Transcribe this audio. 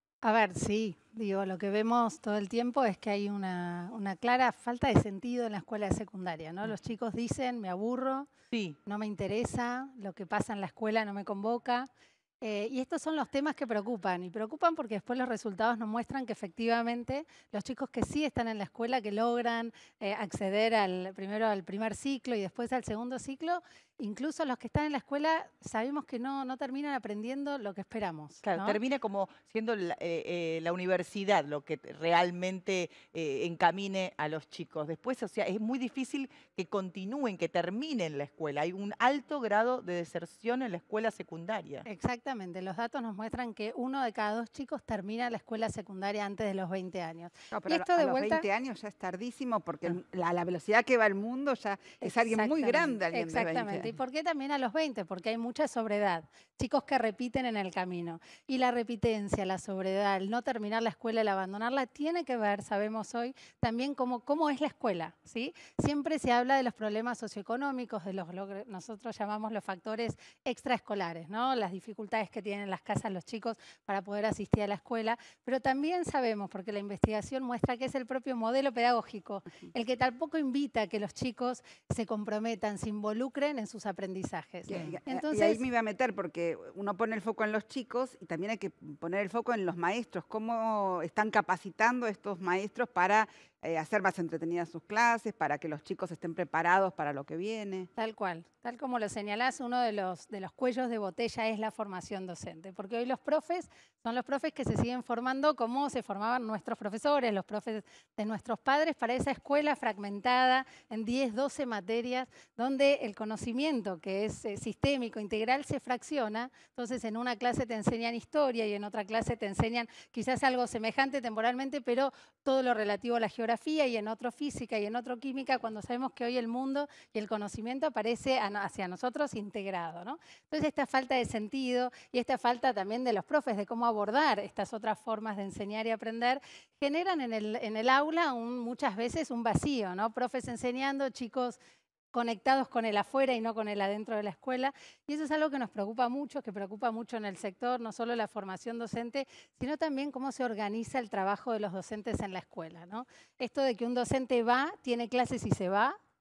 A ver, sí, digo, lo que vemos todo el tiempo es que hay una, clara falta de sentido en la escuela secundaria, ¿no? Los chicos dicen, me aburro, sí. no me interesa, lo que pasa en la escuela no me convoca. Eh, y estos son los temas que preocupan, y preocupan porque después los resultados nos muestran que efectivamente los chicos que sí están en la escuela, que logran eh, acceder al, primero al primer ciclo y después al segundo ciclo, incluso los que están en la escuela sabemos que no, no terminan aprendiendo lo que esperamos. Claro, termina como siendo eh, la, universidad lo que realmente encamine a los chicos. Después, o sea, es muy difícil que continúen, que terminen la escuela. Hay un alto grado de deserción en la escuela secundaria. Exactamente, los datos nos muestran que uno de cada dos chicos termina la escuela secundaria antes de los 20 años. No, pero esto a, de los 20 años ya es tardísimo porque a la, velocidad que va el mundo ya es alguien muy grande. Alguien exactamente. ¿Y por qué también a los 20? Porque hay mucha sobredad, chicos que repiten en el camino. Y la repitencia, la sobredad, el no terminar la escuela, el abandonarla, tiene que ver, sabemos hoy, también cómo, cómo es la escuela. ¿sí? Siempre se habla de los problemas socioeconómicos, de los, lo que nosotros llamamos los factores extraescolares, ¿no? las dificultades que tienen las casas los chicos para poder asistir a la escuela, pero también sabemos, porque la investigación muestra que es el propio modelo pedagógico, el que tampoco invita a que los chicos se comprometan, se involucren en sus aprendizajes. Entonces, y ahí me iba a meter, porque uno pone el foco en los chicos y también hay que poner el foco en los maestros, cómo están capacitando estos maestros para eh, hacer más entretenidas sus clases, para que los chicos estén preparados para lo que viene. Tal cual, tal como lo señalás, uno de los, de los cuellos de botella es la formación docente, porque hoy los profes son los profes que se siguen formando como se formaban nuestros profesores, los profes de nuestros padres, para esa escuela fragmentada en 10, 12 materias, donde el conocimiento que es eh, sistémico, integral, se fracciona. Entonces, en una clase te enseñan historia y en otra clase te enseñan quizás algo semejante temporalmente, pero todo lo relativo a la geografía y en otro física y en otro química, cuando sabemos que hoy el mundo y el conocimiento aparece hacia nosotros integrado. ¿no? Entonces esta falta de sentido y esta falta también de los profes de cómo abordar estas otras formas de enseñar y aprender, generan en el, en el aula muchas veces un vacío, ¿no? Profes enseñando, chicos conectados con el afuera y no con el adentro de la escuela. Y eso es algo que nos preocupa mucho, que preocupa mucho en el sector, no solo la formación docente, sino también cómo se organiza el trabajo de los docentes en la escuela. ¿no? Esto de que un docente va, tiene clases y se va,